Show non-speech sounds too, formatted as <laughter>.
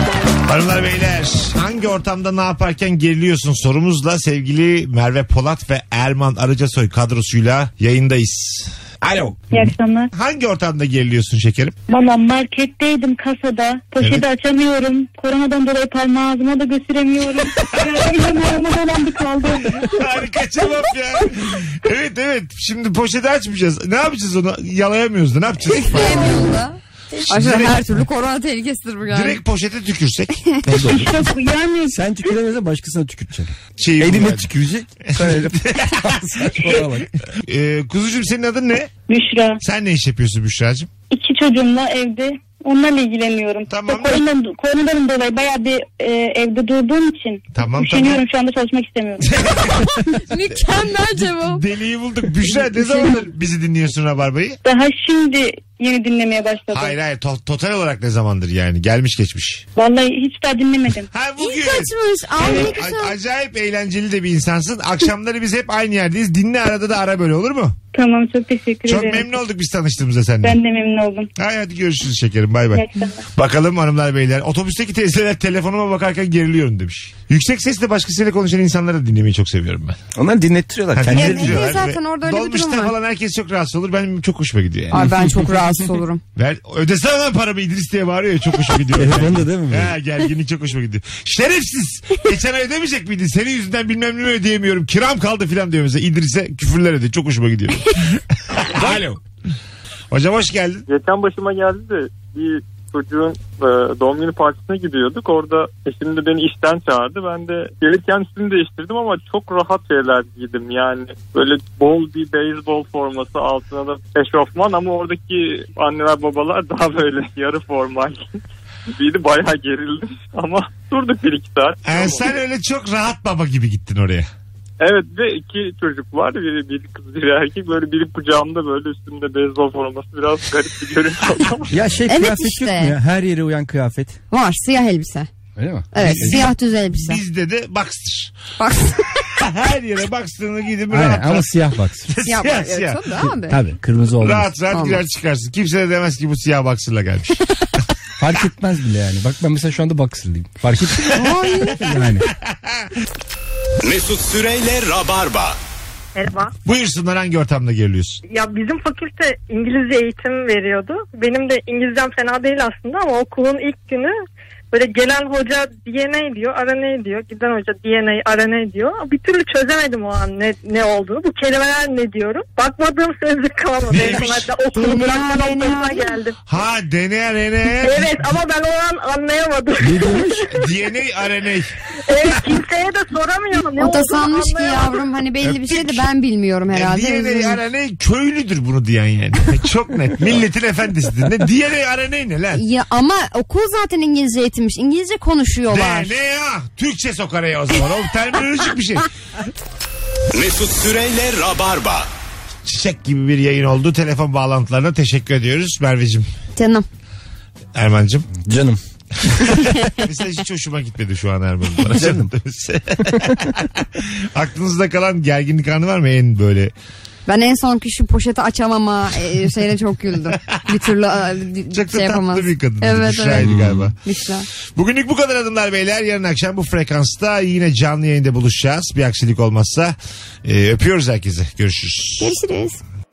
Hanımlar beyler hangi ortamda ne yaparken geriliyorsun sorumuzla sevgili Merve Polat ve Erman Arıcasoy kadrosuyla yayındayız. Alo. İyi akşamlar. Hangi ortamda geriliyorsun şekerim? Valla marketteydim kasada. Poşeti Evet. açamıyorum. Koronadan dolayı parmağı ağzıma da <laughs> götüremiyorum. Yani elim ayağıma dolandı kaldı. <laughs> Harika cevap ya. Evet evet şimdi poşeti açmayacağız. Ne yapacağız onu? Yalayamıyoruz da ne yapacağız? Sevmiyorlar. Aşırı direkt- her türlü korona tehlikesidir bu yani. Direkt poşete tükürsek. O da olur. Çok yani Sen tüküremezsen başkasına tüküreceksin. Şeyi Eline Elime tükürecek. Sen öyle- <laughs> Saçmalama bak. Ee, kuzucuğum senin adın ne? Büşra. Sen ne iş yapıyorsun Büşra'cığım? İki çocuğumla evde. Onlarla ilgileniyorum. Tamam. İşte korona- koronadan dolayı bayağı bir e, evde durduğum için Tamam, üşeniyorum şu anda <laughs> çalışmak istemiyorum. Mükemmel cevap. Deliği bulduk. Büşra ne zamandır bizi dinliyorsun Rabarba'yı? Daha şimdi yeni dinlemeye başladım. Hayır hayır to- total olarak ne zamandır yani gelmiş geçmiş. Vallahi hiç daha dinlemedim. Ha İyi bugün. kaçmış. Ay ne Evet, a- güzel. acayip eğlenceli de bir insansın. Akşamları biz hep aynı yerdeyiz. Dinle arada da ara böyle olur mu? Tamam çok teşekkür Çok ederim. memnun olduk biz tanıştığımıza seninle. Ben de memnun oldum. Hay hadi görüşürüz şekerim bay bay. İyi akşamlar. Bakalım hanımlar beyler. Otobüsteki teyzeler telefonuma bakarken geriliyorum demiş. Yüksek sesle başkasıyla konuşan insanları da dinlemeyi çok seviyorum ben. Onları dinlettiriyorlar. Hani Kendileri Evet, dinliyorlar evet, zaten ve orada öyle bir dolmuşta durum var. falan herkes çok rahatsız olur. Benim çok hoşuma gidiyor yani. Ay <laughs> ben çok rahatsız olurum. Ver, ödesene lan paramı İdris diye bağırıyor ya, çok hoşuma gidiyor. Evet, bana da değil mi böyle? Ha, gerginlik çok hoşuma gidiyor. Şerefsiz. Geçen ay ödemeyecek miydin? Senin yüzünden bilmem ne ödeyemiyorum. Kiram kaldı filan diyor mesela. İdris'e küfürler ediyor. Çok hoşuma gidiyor. Alo. Hocam hoş geldin. Geçen başıma geldi de bir çocuğun e, doğum günü partisine gidiyorduk. Orada eşim de beni işten çağırdı. Ben de gelirken üstümü değiştirdim ama çok rahat şeyler giydim. Yani böyle bol bir beyzbol forması altına da eşofman ama oradaki anneler babalar daha böyle <laughs> yarı formal giydi. Bayağı gerildim <laughs> ama durduk bir iki saat. Ee, sen öyle çok rahat baba gibi gittin oraya. Evet ve iki çocuk var. Biri, biri kız biri erkek. Böyle biri kucağımda böyle üstümde beyzbol forması biraz garip bir görüntü <laughs> oldu ama. Ya şey Evet kıyafet işte. yok mu ya? Her yere uyan kıyafet. Var siyah elbise. Öyle mi? Evet siyah düz elbise. Bizde de Baxter. <laughs> Bak Her yere Baxter'ını gidip Aynen, rahat ama rahat. siyah baksın. <laughs> siyah. Siyah, bak- siyah. evet, Tabii abi. Tabii kırmızı olmaz. Rahat rahat Olmaz. girer çıkarsın. Kimse de demez ki bu siyah Baxter'la gelmiş. Fark etmez bile yani. Bak ben mesela şu anda baksırlıyım. Fark etmez. yani. Mesut Süreyle Rabarba. Merhaba. Buyursunlar hangi ortamda geriliyorsun? Ya bizim fakülte İngilizce eğitimi veriyordu. Benim de İngilizcem fena değil aslında ama okulun ilk günü böyle gelen hoca DNA diyor, RNA diyor. Giden hoca DNA, RNA diyor. Bir türlü çözemedim o an ne, ne olduğunu. Bu kelimeler ne diyorum. Bakmadığım sözlük kalmadı. En son Neymiş? hatta okulu bırakma noktasına geldim. Ha DNA RNA. Evet ama ben o an anlayamadım. DNA RNA. <laughs> evet kimseye de soramıyorum. Ne O da olduğunu sanmış ki anlayamadım. yavrum hani belli bir şey de Öptük. ben bilmiyorum herhalde. E, Üzülürüm. DNA RNA köylüdür bunu diyen yani. E, Çok net. Milletin efendisidir. Ne? DNA RNA ne lan? Ya ama okul zaten İngilizce eğitimmiş. İngilizce konuşuyorlar. DNA. Türkçe sok araya o zaman. Oğlum terminolojik bir şey. Mesut Süreyle Rabarba. Çiçek gibi bir yayın oldu. Telefon bağlantılarına teşekkür ediyoruz. Merveciğim. Canım. Erman'cığım. Canım. Mesela hiç hoşuma gitmedi şu an <laughs> Erman'ın bana. Canım. <laughs> Aklınızda kalan gerginlik anı var mı? En böyle Ben en sonki şu poşeti açamama e, şeyine <laughs> çok güldüm. Bir türlü e, Çok da şey tatlı yapamaz. bir kadın. Evet Büşra'ydı evet. galiba. Büşra. Bugünlük bu kadar adımlar beyler. Yarın akşam bu frekansta yine canlı yayında buluşacağız. Bir aksilik olmazsa Ee, öpüyoruz herkese. Görüşürüz. Görüşürüz.